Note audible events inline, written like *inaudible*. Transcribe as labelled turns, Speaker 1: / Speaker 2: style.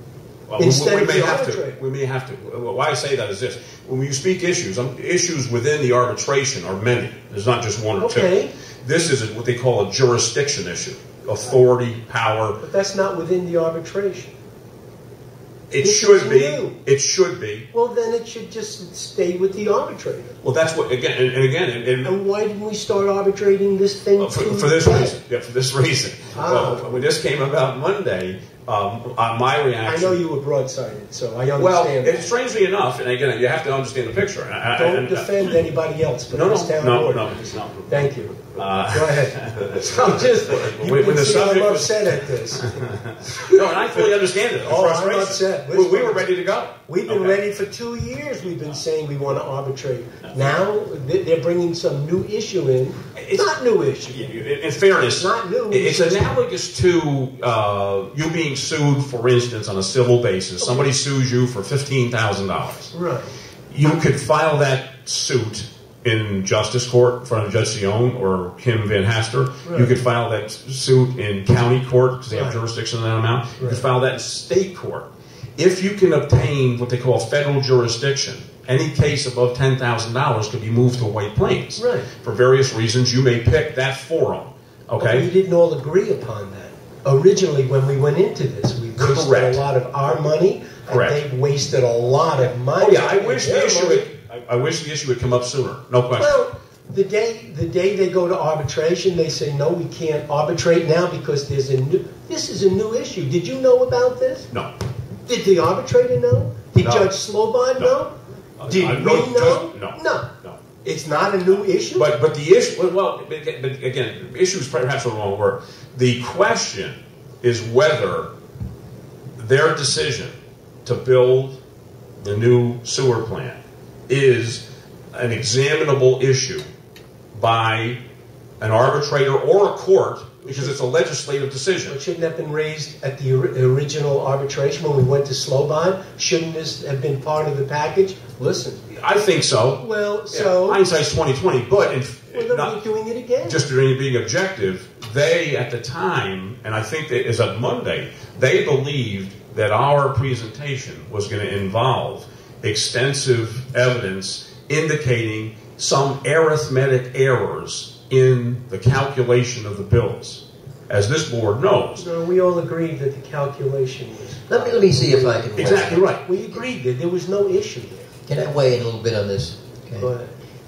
Speaker 1: Well, we-
Speaker 2: Instead
Speaker 1: we,
Speaker 2: of
Speaker 1: may
Speaker 2: the
Speaker 1: have to.
Speaker 2: arbitrator.
Speaker 1: We may have to. Well, Why I say that is this: when you speak issues, um, issues within the arbitration are many. There's not just one or
Speaker 2: Okay.
Speaker 1: two. This is what they call a jurisdiction issue: authority, power.
Speaker 2: But that's not within the arbitration.
Speaker 1: It
Speaker 2: This
Speaker 1: should
Speaker 2: is
Speaker 1: be.
Speaker 2: new.
Speaker 1: It should be.
Speaker 2: Well, then it should just stay with the arbitrator.
Speaker 1: Well, that's what again and, and again and, and
Speaker 2: And why didn't we start arbitrating this thing
Speaker 1: Well, for,
Speaker 2: to-
Speaker 1: for this reason. Yeah, for this reason.
Speaker 2: Ah.
Speaker 1: Well, when this came about Monday, um, uh, my
Speaker 2: I
Speaker 1: reaction.
Speaker 2: know you were broadsided, so I understand.
Speaker 1: well,
Speaker 2: that.
Speaker 1: and strangely enough, and again, you have to understand the picture. and I, I-
Speaker 2: Don't
Speaker 1: and- uh,
Speaker 2: defend anybody else but
Speaker 1: No, no,
Speaker 2: this town
Speaker 1: no,
Speaker 2: board.
Speaker 1: no, it's not.
Speaker 2: Thank you.
Speaker 1: Uh,
Speaker 2: Go
Speaker 1: *laughs*
Speaker 2: ahead. So I'm just, you
Speaker 1: When-
Speaker 2: can
Speaker 1: when the
Speaker 2: see
Speaker 1: subject
Speaker 2: I'm
Speaker 1: was-
Speaker 2: upset at this.
Speaker 1: no, and I fully understand it. the
Speaker 2: Oh, I'm
Speaker 1: frustration.
Speaker 2: upset.
Speaker 1: We, we were ready to go.
Speaker 2: We've been
Speaker 1: Okay.
Speaker 2: ready for two years. We've been saying we want to arbitrate. Now they- they're bringing some new issue in. It's
Speaker 1: It's-
Speaker 2: not new issue.
Speaker 1: In in fairness,
Speaker 2: Not new.
Speaker 1: it's analogous to uh, you being sued, for instance, on a civil basis. Somebody sues you for fifteen thousand dollars.
Speaker 2: Right.
Speaker 1: You could file that suit in justice court in front of Judge Sion or Kim Van Haster. You
Speaker 2: Right.
Speaker 1: could file that suit in county court because they have
Speaker 2: Right.
Speaker 1: jurisdiction in that amount. You
Speaker 2: Right.
Speaker 1: could file that in state court. If you can obtain what they call federal jurisdiction, any case above ten thousand dollars could be moved to White Plains.
Speaker 2: Right.
Speaker 1: For various reasons, you may pick that forum.
Speaker 2: But
Speaker 1: Okay.
Speaker 2: We didn't all agree upon that. Originally, when we went into this, we wasted
Speaker 1: Correct.
Speaker 2: a lot of our money, and
Speaker 1: Correct.
Speaker 2: they wasted a lot of money.
Speaker 1: Oh yeah, I wish the
Speaker 2: Yeah,
Speaker 1: issue.
Speaker 2: money.
Speaker 1: Had, I, I wish the issue would come up sooner. No question.
Speaker 2: Well, the day the day they go to arbitration, they say no, we can't arbitrate now because there's a new. This is a new issue. Did you know about this?
Speaker 1: no.
Speaker 2: Did the arbitrator know? Did
Speaker 1: No.
Speaker 2: Judge Slobod
Speaker 1: No.
Speaker 2: know? Did
Speaker 1: I-
Speaker 2: we
Speaker 1: no,
Speaker 2: know?
Speaker 1: just- no.
Speaker 2: no.
Speaker 1: No.
Speaker 2: It's not a new issue.
Speaker 1: But but the issue, well, well, but but again, issue is perhaps the wrong word. The question is whether their decision to build the new sewer plant is an examinable issue by an arbitrator or a court because it's a legislative decision.
Speaker 2: It shouldn't have been raised at the ori- original arbitration when we went to Slobod. Shouldn't this have been part of the package? Listen.
Speaker 1: I think so.
Speaker 2: Well, so
Speaker 1: Yeah, hindsight's twenty twenty, but in,
Speaker 2: we're going to
Speaker 1: not-
Speaker 2: be doing it again.
Speaker 1: just during being objective, they at the time, and I think it is on Monday, they believed that our presentation was going to involve extensive evidence indicating some arithmetic errors in the calculation of the bills. As this board knows,
Speaker 2: no, we all agreed that the calculation was.
Speaker 3: Let me, let me see if I can. weigh in.
Speaker 1: Exactly right.
Speaker 2: We agreed that there was no issue there.
Speaker 3: Can I weigh in a little bit on this? Okay.
Speaker 2: But